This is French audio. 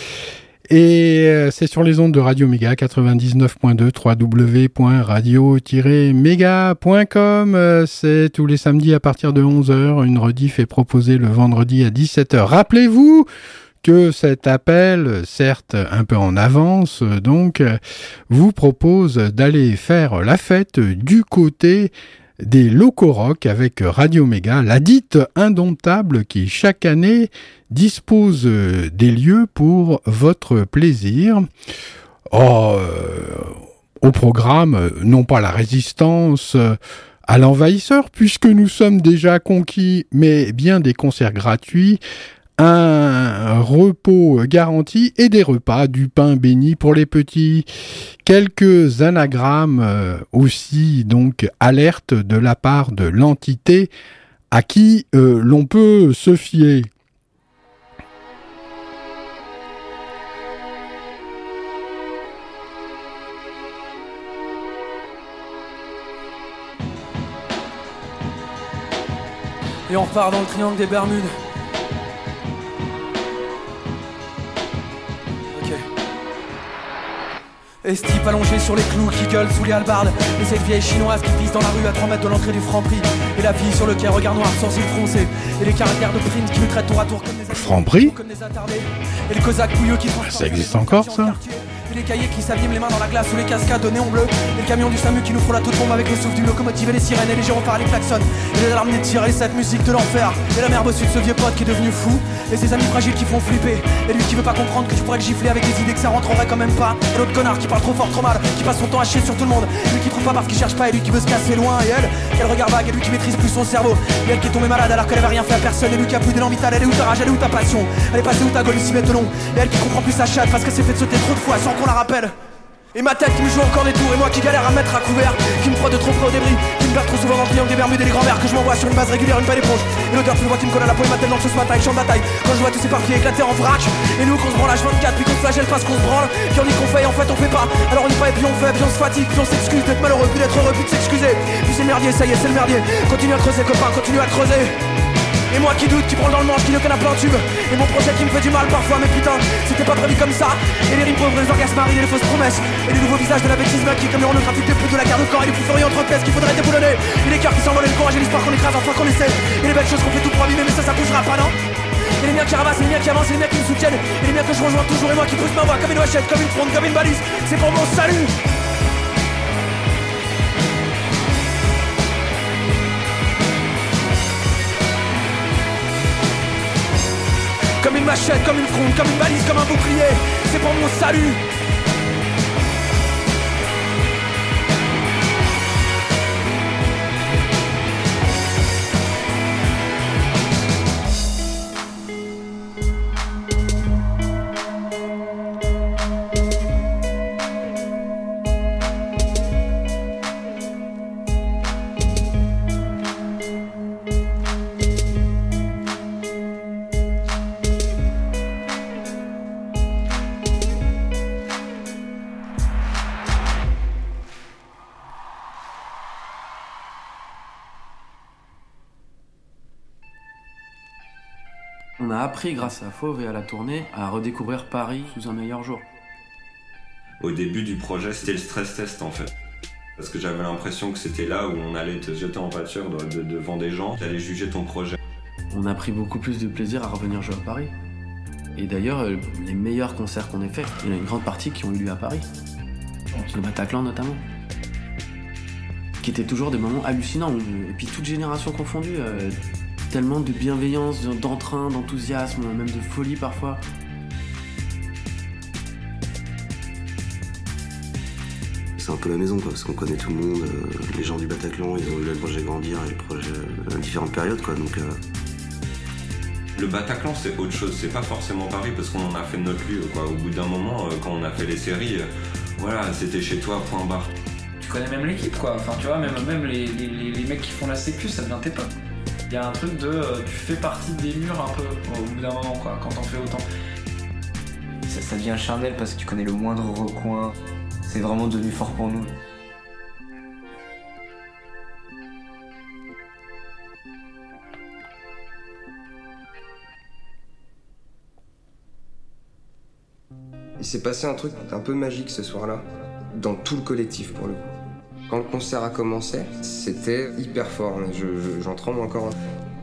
Et euh, c'est sur les ondes de Radio Méga 99.2 www.radio-méga.com. C'est tous les samedis à partir de 11h. Une rediff est proposée le vendredi à 17h. Rappelez-vous que cet appel, certes un peu en avance, donc, vous propose d'aller faire la fête du côté des locaux rock avec Radio Méga, la dite indomptable qui chaque année dispose des lieux pour votre plaisir. Oh, euh, au programme, non pas la résistance à l'envahisseur, puisque nous sommes déjà conquis, mais bien des concerts gratuits, un repos garanti et des repas, du pain béni pour les petits, quelques anagrammes euh, aussi, donc alerte de la part de l'entité à qui euh, l'on peut se fier. Et on repart dans le triangle des Bermudes. Et ce type allongé sur les clous qui gueule sous les halbardes Et cette vieille chinoise qui pisse dans la rue à 3 mètres de l'entrée du Franprix Et la fille sur le quai, regard noir, sourcils froncés. Et les caractères de print qui nous traitent tour à tour comme des Franprix comme des attardés. Et le cosaque pouilleux qui Ça existe encore ça et les cahiers qui s'abîment les mains dans la glace ou les cascades de néon bleu. Et le camion du SAMU qui nous frôle à toute bombe avec le souffle d'une locomotive et les sirènes et les gyrophares et les klaxons. Et les alarmes des tirs et cette musique de l'enfer. Et la merde au sud ce vieux pote qui est devenu fou. Et ses amis fragiles qui font flipper. Et lui qui veut pas comprendre que tu pourrais le gifler avec des idées que ça rentrerait quand même pas. Et l'autre connard qui parle trop fort trop mal Qui passe son temps à chier sur tout le monde. Lui qui trouve pas parce qu'il cherche pas et lui qui veut se casser loin. Et elle, quel regard vague et lui qui maîtrise plus son cerveau. Et elle qui est tombée malade alors qu'elle avait rien fait à personne. Et lui qui a plus d'élan vital Elle est où ta rage, elle est où ta passion? Elle est passée où ta gueule ici long. Et elle qui comprend plus sa chatte parce qu'elle s'est fait sauter trop de fois sans qu'on rappelle. Et ma tête qui me joue encore des tours Et moi qui galère à me mettre à couvert Qui me frotte de trop près au débris Qui me perd trop souvent dans le des Bermudes et les grands-mères Que je m'envoie sur une base régulière, une belle éponge Et l'odeur vois qui me colle à la peau et ma tête dans le ce matin champ de bataille. Quand je vois tous ces parties éclater en vrac Et nous qu'on se branle à 24 puis qu'on se flagelle parce qu'on se branle Puis on dit qu'on fait en fait on fait pas. Alors on y et puis on fait Puis on se fatigue, puis on s'excuse d'être malheureux Puis d'être heureux, puis de s'excuser. Puis c'est merdier, ça y est c'est le merdier. Continue à creuser copain, continue à creuser et moi qui doute, qui prends dans le manche, qui ne connaît plein tube. Et mon projet qui me fait du mal parfois, mais putain, c'était pas prévu comme ça. Et les rimes pauvres, les orgasmes mariés, les fausses promesses. Et les nouveaux visages de la bêtise qui comme le trafic des plus de la garde de corps. Et les plus furieux entre qu'il faudrait déboulonner. Et les cœurs qui s'envolent et le courage et l'espoir qu'on écrase enfin qu'on essaie. Et les belles choses qu'on fait tout pour abîmer, mais ça, ça bougera pas, non? Et les miens qui ramassent, et les miens qui avancent, et les miens qui me soutiennent. Et les miens que je rejoins toujours, et moi qui pousse ma voix comme une vachette, comme une fronde, comme une balise. C'est pour mon salut machette, comme une fronde, comme une balise, comme un bouclier. C'est pour mon salut. Appris grâce à Fauve et à la tournée à redécouvrir Paris sous un meilleur jour. Au début du projet, c'était le stress test en fait. Parce que j'avais l'impression que c'était là où on allait te jeter en pâture de- de- devant des gens allaient juger ton projet. On a pris beaucoup plus de plaisir à revenir jouer à Paris. Et d'ailleurs, euh, les meilleurs concerts qu'on ait faits, il y en a une grande partie qui ont eu lieu à Paris. Le Bataclan notamment. Qui étaient toujours des moments hallucinants. Et puis toute génération confondue. euh, tellement de bienveillance, d'entrain, d'enthousiasme, même de folie parfois. C'est un peu la maison, quoi, parce qu'on connaît tout le monde. euh, les gens du Bataclan, ils ont eu le projet Grandir et le projet euh, à différentes périodes, quoi. Donc, euh, Le Bataclan, c'est autre chose. C'est pas forcément Paris parce qu'on en a fait de notre lieu. Quoi. Au bout d'un moment, euh, quand on a fait les séries, euh, voilà, c'était chez toi, point barre. Tu connais même l'équipe, quoi. Enfin, tu vois, même, même les, les- les- les mecs qui font la sécu, ça devient tes potes. Il y a un truc de. euh, tu fais partie des murs un peu au bout d'un moment, quoi, quand on fait autant. Ça, ça devient charnel parce que tu connais le moindre recoin. C'est vraiment devenu fort pour nous. Il s'est passé un truc un peu magique ce soir-là, dans tout le collectif pour le coup. Quand le concert a commencé, c'était hyper fort, mais je- je- j'en tremble encore.